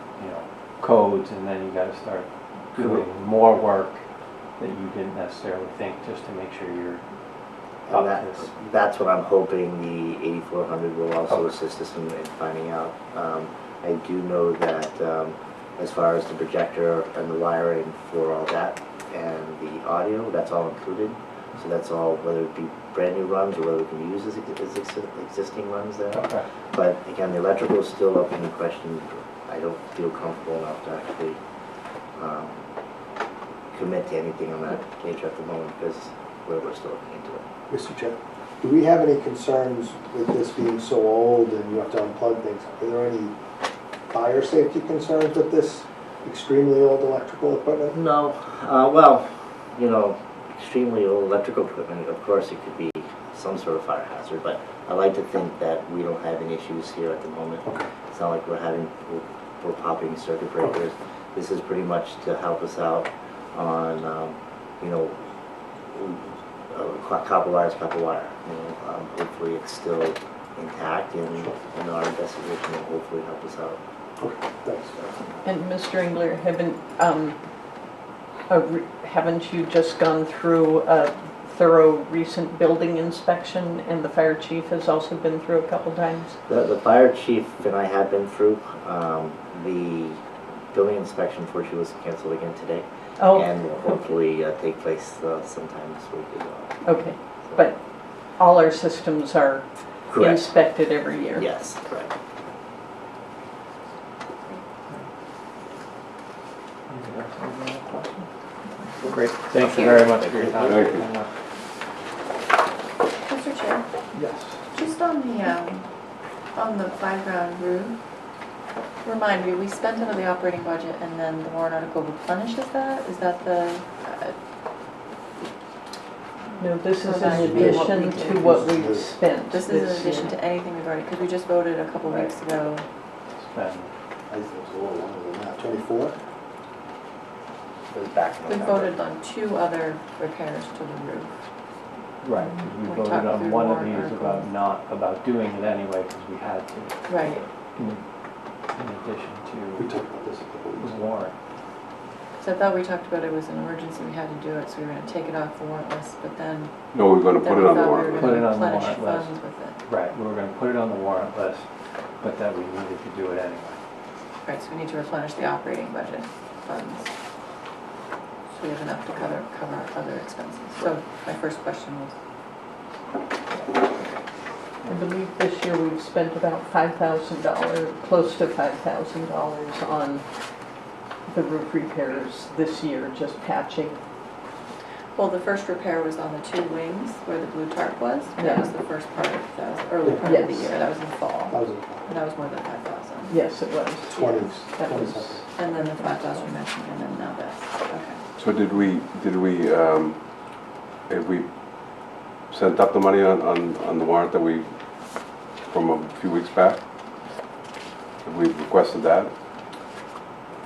you know, codes, and then you gotta start doing more work that you didn't necessarily think, just to make sure you're up And that, to s- that's what I'm hoping the eighty-four hundred will also Oh. assist us in, in finding out. Um, I do know that, um, as far as the projector and the wiring for all that and the audio, that's all included. So that's all, whether it be brand new runs or whether we can use as, as exi- existing runs there. Okay. But again, the electrical is still up in question. I don't feel comfortable enough to actually, um, commit to anything on that nature at the moment because we're, we're still looking into it. Mr. Chair, do we have any concerns with this being so old and you have to unplug things? Are there any fire safety concerns with this extremely old electrical equipment? No, uh, well, you know, extremely old electrical equipment, of course, it could be some sort of fire hazard, but I like to think that we don't have any issues here at the moment. It's not like we're having, we're- we're popping circuit breakers. This is pretty much to help us out on, um, you know, uh, co- copper wire is copper wire, you know, um, hopefully it's still intact and, and our investigation will hopefully help us out. Okay, thanks. And Mr. Engler, haven't, um, a re- haven't you just gone through a thorough recent building inspection and the fire chief has also been through a couple times? The, the fire chief and I have been through, um, the building inspection for she was canceled again today. Oh, And will hopefully uh, take place uh, sometime this week as well. okay, but all our systems are Correct, inspected every year? yes, correct. Great, thank you very much for your time. Thank you. Mr. Chair, Yes. just on the, um, on the playground roof, remind me, we spent out of the operating budget and then the warrant article replenishes that? Is that the, uh, No, this is in Well, that would be what we addition did. to what we've spent this is in this addition year. to anything we've already, because we just voted a couple weeks ago. Then- I think it's a little longer than that, twenty-four? It was back in We November. voted on two other repairs to the roof. Right, 'cause we We voted talked on through one of warrant these about articles. not, about doing it anyway, because we had to, Right. in in addition We talked about this a couple to weeks the ago. warrant. So I thought we talked about it was an emergency, we had to do it, so we were gonna take it off the warrant list, but then, No, we're gonna then put we it on the thought we were warrant. Put it gonna on the replenish warrant list. funds with it. Right, we were gonna put it on the warrant list, but that we needed to do it anyway. Right, so we need to replenish the operating budget funds. So we have enough to cover, cover our other expenses. So my first question was, I believe this year we've spent about $5,000, close to $5,000 on the roof repairs this year, just patching. well, the first repair was on the two wings where the blue tarp was. That was the first part, of- that was early part of the Yes. year, that was in fall. Thousand, And that was more than five thousand. Yes, it was. twenty, That twenty was, something. And then the five thousand you mentioned, and then now this, okay. So did we, did we, um, have we sent up the money on, on, on the warrant that we, from a few weeks back? Have we requested that?